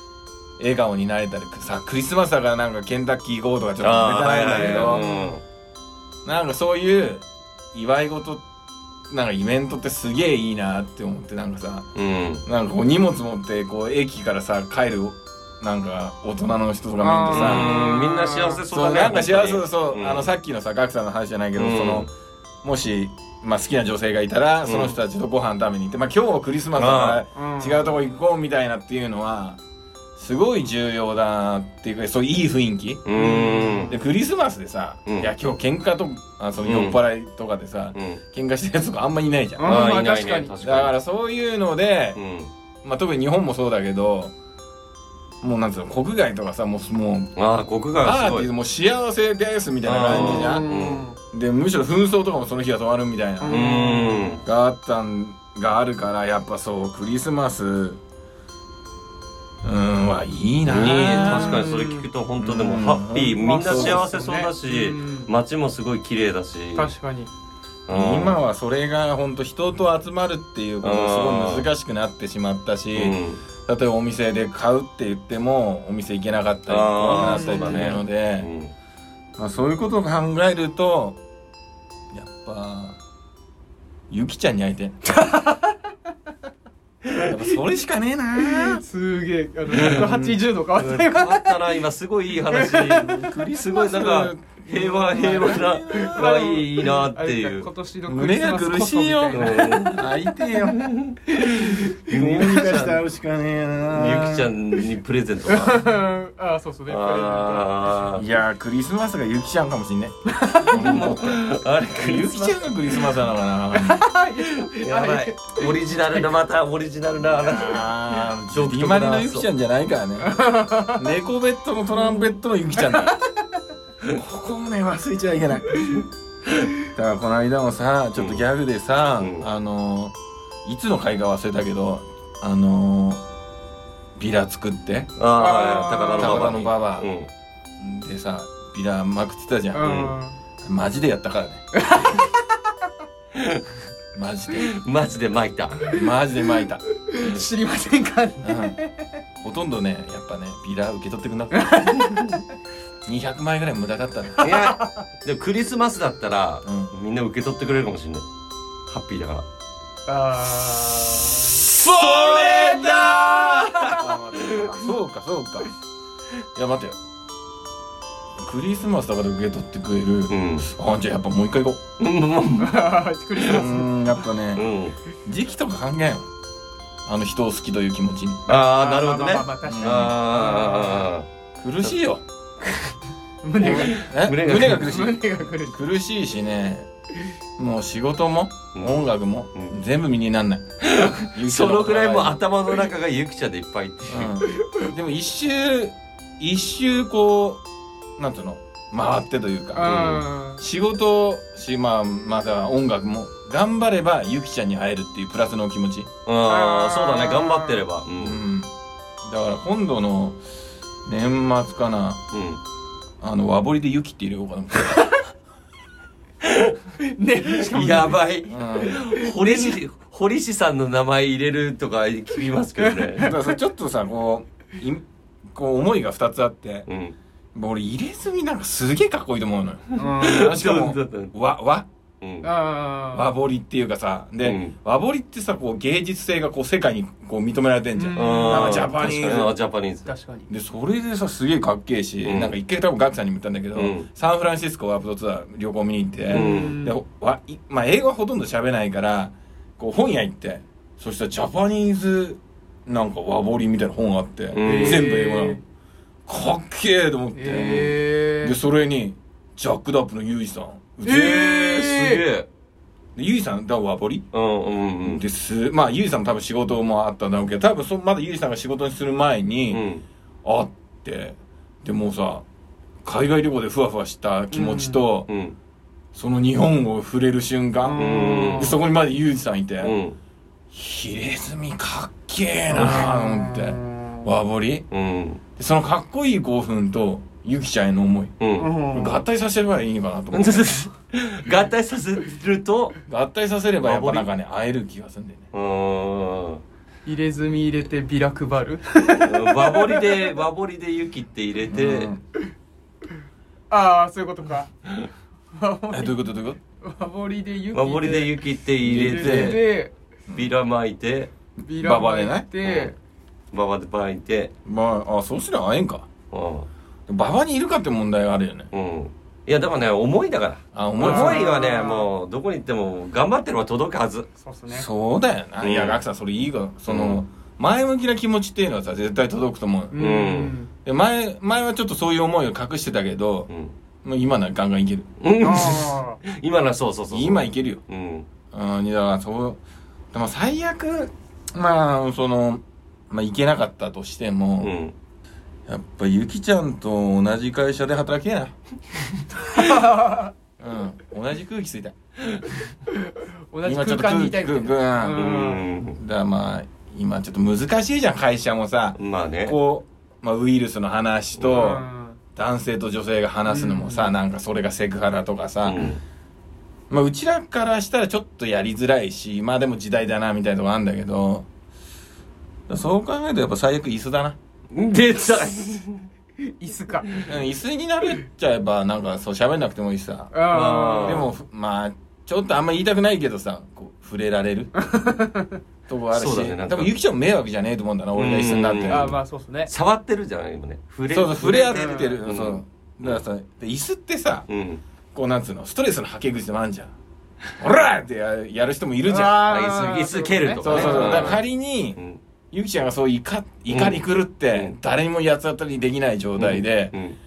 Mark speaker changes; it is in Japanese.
Speaker 1: 笑顔になれたりさクリスマスだからなんかケンタッキー行こうとかちょっと
Speaker 2: あ
Speaker 1: 出たないんだけど、
Speaker 2: うん。
Speaker 1: なんかそういう祝い事なんかイベントってすげえいいなって思ってなんかさ
Speaker 2: うん。
Speaker 1: なんかこう荷物持ってこう駅からさ帰るなんか大人の人とか見るとさ
Speaker 2: うん。みんな幸せそうだね。
Speaker 1: なんか幸せそうう、
Speaker 2: に。
Speaker 1: あのさっきのさガクさんの話じゃないけど、
Speaker 2: うん。
Speaker 1: そのもし、まあ、好きな女性がいたらその人たちとご飯食べに行って、まあ、今日はクリスマスだから違うとこ行こうみたいなっていうのはすごい重要だなっていうかそういういい雰囲気
Speaker 2: うん。
Speaker 1: でクリスマスでさ、
Speaker 2: うん
Speaker 1: いや今日喧嘩とあその酔っ払いとかでさ、
Speaker 2: うん。
Speaker 1: 喧嘩してるやつとかあんまいないじゃん、
Speaker 3: まあ。確かに
Speaker 2: 確
Speaker 1: だからそういうので
Speaker 2: う、ん。
Speaker 1: まあ、特に日本もそうだけどもうなんつうの国外とかさもうもう
Speaker 2: ああ、国外
Speaker 1: パ
Speaker 2: はすごい。
Speaker 1: ーティーもう幸せですみたいな感じじゃん
Speaker 2: ん
Speaker 1: でむしろ紛争とかもその日は止まるみたいな。があったんがあるからやっぱそうクリスマス。うんはいいな。
Speaker 2: ね。確かにそれ聞くと本当でも
Speaker 1: うん。
Speaker 2: ハッピー。みんな幸せそうだし街もすごい綺麗だし。
Speaker 3: 確かに。
Speaker 2: うん。
Speaker 1: 今はそれが本当人と集まるっていうことがすごい難しくなってしまったし、
Speaker 2: うん。
Speaker 1: 例えばお店で買うって言ってもお店行けなかったり
Speaker 2: あ
Speaker 3: ー
Speaker 1: なったりっていうので、
Speaker 2: うん
Speaker 1: まあ、そういうことを考えるとやっぱゆきちゃんに会いてえ。やっぱそれしかねえな。
Speaker 3: すげえあの180度変わった
Speaker 2: 変
Speaker 3: よ
Speaker 2: わったな今すごいいい話。
Speaker 1: クリ
Speaker 2: すごいなんか平和平和ながいいなっていう。
Speaker 3: 今年のクリ
Speaker 1: 胸が
Speaker 3: スマス
Speaker 1: 苦しいよ。
Speaker 3: こそみたいな。
Speaker 1: 会いてえよ。どうにかして会うしかねえな。
Speaker 2: ゆきちゃんにプレゼントが
Speaker 3: ああそうそうね
Speaker 2: あ
Speaker 1: いやークリスマスがゆきちゃんかもしんね。
Speaker 2: ー あれク
Speaker 1: ゆき
Speaker 2: リスマ
Speaker 1: ちゃんがクリスマスなのかな。
Speaker 2: ス やばい。オリジナルなまたオリジナルな
Speaker 1: 決まりのゆきちゃんじゃないからね。猫ベッドのトランペットのゆきちゃんだここをね忘れちゃいけない。だからこの間もさちょっとギャグでさ、
Speaker 2: うん。
Speaker 1: あのいつの会か忘れたけどあのビラ作って。
Speaker 2: ああ高田の
Speaker 1: 高田
Speaker 2: 馬場に。
Speaker 1: の馬場。
Speaker 2: うん。
Speaker 1: でさビラまくってたじゃん、
Speaker 3: うん。
Speaker 1: マジでやったからね。マジで。
Speaker 2: マジで巻いた。
Speaker 1: マジで巻いた、
Speaker 3: 知りませんか
Speaker 1: うん、ほとんどねやっぱねビラ受け取ってくんなかった200枚ぐらい無駄だったね
Speaker 2: いやでもクリスマスだったら
Speaker 1: うん。
Speaker 2: みんな受け取ってくれるかもしれない。ハッピーだから。
Speaker 3: あ
Speaker 1: それだそうかそうか。いや待てよ。クリスマスだから受け取ってくれる、
Speaker 2: うん。
Speaker 1: あじゃあやっぱもう一回行こ
Speaker 2: う。んうん
Speaker 3: あクリス
Speaker 1: うう
Speaker 3: マス。
Speaker 1: ーんやっぱね
Speaker 2: うん。
Speaker 1: 時期とか関係ないよあの人を好きという気持ちに。
Speaker 2: ああなるほどね。
Speaker 3: まあまあまあ確か
Speaker 2: あ
Speaker 1: 苦しいよ。
Speaker 3: に胸が
Speaker 1: え？
Speaker 2: 胸が
Speaker 1: 胸が苦しい。
Speaker 3: 胸が苦しい。
Speaker 1: 苦しいしね。もう仕事も
Speaker 2: うん。
Speaker 1: 音楽も
Speaker 2: うん。
Speaker 1: 全部身になんない。
Speaker 2: あそのぐらいもう
Speaker 1: あ
Speaker 2: 頭の中がゆきちゃんでいっぱいっていう。
Speaker 1: うん、でも一周一周こうなんつうの？回ってというか。
Speaker 3: あ
Speaker 1: 仕事しまあまた音楽も頑張ればゆきちゃんに会えるっていうプラスの気持ち、
Speaker 2: ああそうだね。頑張ってれば。う
Speaker 1: うんん、だから今度の年末かな。あの和彫りでゆきって入れようかな。
Speaker 3: ねしかも
Speaker 2: うんやばい。
Speaker 1: うん。
Speaker 2: 堀市堀市さんの名前入れるとか聞きますけどね。
Speaker 1: だからさちょっとさこういこう思いが2つあって。
Speaker 2: うん。
Speaker 1: もう俺入れ墨なんかすげえかっこいいと思うのよ。
Speaker 3: うん。
Speaker 1: しかも
Speaker 2: うん。
Speaker 3: あ
Speaker 1: 和彫りっていうかさで、
Speaker 2: うん。
Speaker 1: 和彫りってさこう芸術性がこう世界にこう認められてんじゃん、
Speaker 3: うん。
Speaker 1: なんかジャパニーズ。
Speaker 2: 確かに。あジャパニーズ。
Speaker 3: 確かに。
Speaker 1: でそれでさすげえかっけえし、
Speaker 2: うん。
Speaker 1: なんか一回多分ガクさんにも言ったんだけど、
Speaker 2: うん。
Speaker 1: サンフランシスコワープドツアー旅行見に行って、
Speaker 2: うん。
Speaker 1: でわいまあ、英語はほとんど喋れないからこう本屋行ってそしたらジャパニーズなんか和彫りみたいな本があって、
Speaker 2: ん
Speaker 1: 全部英語なの。かっけえと思って、
Speaker 3: え
Speaker 1: でそれにジャック・ダップのユージさん
Speaker 3: え
Speaker 2: えー、すげえ。
Speaker 1: でユージさんだから和彫り
Speaker 2: うんうんうん。
Speaker 1: です。まあユージさんも多分仕事もあったんだろうけど多分そまだユージさんが仕事にする前に、
Speaker 2: うん。
Speaker 1: 会ってでもうさ海外旅行でふわふわした気持ちと、
Speaker 2: うん。
Speaker 1: その日本を触れる瞬間、そこにまでユージさんいて、
Speaker 2: うん。
Speaker 1: ヒレズミかっけえなあと思って和彫り
Speaker 2: うん。
Speaker 1: でそのかっこいい興奮とユキちゃんへの思い、
Speaker 2: うん。
Speaker 1: 合体させればいいのかなと思って。
Speaker 2: 合体させると
Speaker 1: 合体させればやっぱなんかね会える気がするんだよね。
Speaker 2: うーん。
Speaker 3: 入れ墨入れてビラ配る。
Speaker 2: 和彫りで和彫りで雪って入れて、
Speaker 1: うん。
Speaker 3: ああそういうことか。
Speaker 1: えどういうことどういうこ
Speaker 3: 和彫りで雪
Speaker 2: 和彫りで雪って入れて
Speaker 3: で
Speaker 2: ビラ巻いて。
Speaker 3: ビラ巻い
Speaker 1: バ
Speaker 3: て。
Speaker 2: ババで巻いて。
Speaker 1: とまああそうすれば会えんか。
Speaker 2: うん
Speaker 1: 馬場にいるかって問題があるよね。
Speaker 2: うん。いやでもね思いだから。
Speaker 1: あ思い
Speaker 2: 思いはねもうどこに行っても頑張ってれば届くはず。
Speaker 3: そうっすね。
Speaker 1: そうだよな、
Speaker 2: うん。
Speaker 1: いやガクさんそれいいがその、
Speaker 2: うん。
Speaker 1: 前向きな気持ちっていうのはさ絶対届くと思う、
Speaker 3: うん。
Speaker 1: で前前はちょっとそういう思いを隠してたけど
Speaker 2: う、ん。
Speaker 1: もう今ならガンガンいける。
Speaker 2: うん。
Speaker 3: あ
Speaker 2: 今のはそうそうそうそう。
Speaker 1: 今いけるよ。
Speaker 2: うん。
Speaker 1: うんだからそうでも最悪まあそのまあいけなかったとしても、
Speaker 2: うん
Speaker 1: やっぱゆきちゃんと同じ会社で働けな
Speaker 3: あ
Speaker 1: うん。同じ空気吸いた。い
Speaker 3: 同じ空間にいたい
Speaker 2: うん。
Speaker 1: だからまあ今ちょっと難しいじゃん会社もさ。
Speaker 2: まあね。
Speaker 1: こう、まあ、ウイルスの話と、
Speaker 3: うん。
Speaker 1: 男性と女性が話すのもさ、
Speaker 3: うん。
Speaker 1: なんかそれがセクハラとかさ、
Speaker 2: うん。
Speaker 1: まあ、うちらからしたらちょっとやりづらいしまあでも時代だなみたいなとこあるんだけど。そう考えるとやっぱ最悪椅子だな、
Speaker 2: 出た
Speaker 3: 椅子か。
Speaker 1: うん、椅子になれちゃえばなんかそう喋んなくてもいいしさ。
Speaker 3: あ
Speaker 1: でもふまあちょっとあんま言いたくないけどさこう触れられる。とこあるし、
Speaker 2: そうだねなんか。
Speaker 1: 多分ゆきちゃんも迷惑じゃねえと思うんだな俺が椅子になって。
Speaker 2: うん。
Speaker 3: ああまあそうっすね。
Speaker 2: 触ってるじゃない今ね。触れ
Speaker 1: そうそう触れ合ってる、
Speaker 2: うん。
Speaker 1: そう。だからさで椅子ってさ
Speaker 2: うん。
Speaker 1: こうなんつうのストレスのはけ口でもあんじゃん「オラ!」ってややる人もいるじゃん。
Speaker 3: あ
Speaker 2: 椅子椅子蹴るとかね。
Speaker 1: そうそうそう。
Speaker 2: うん
Speaker 1: だから仮に
Speaker 2: う、ん
Speaker 1: ゆきちゃんがそう怒怒り狂って、
Speaker 2: うん
Speaker 1: 誰にも八つ当たりできない状態で
Speaker 2: う、ん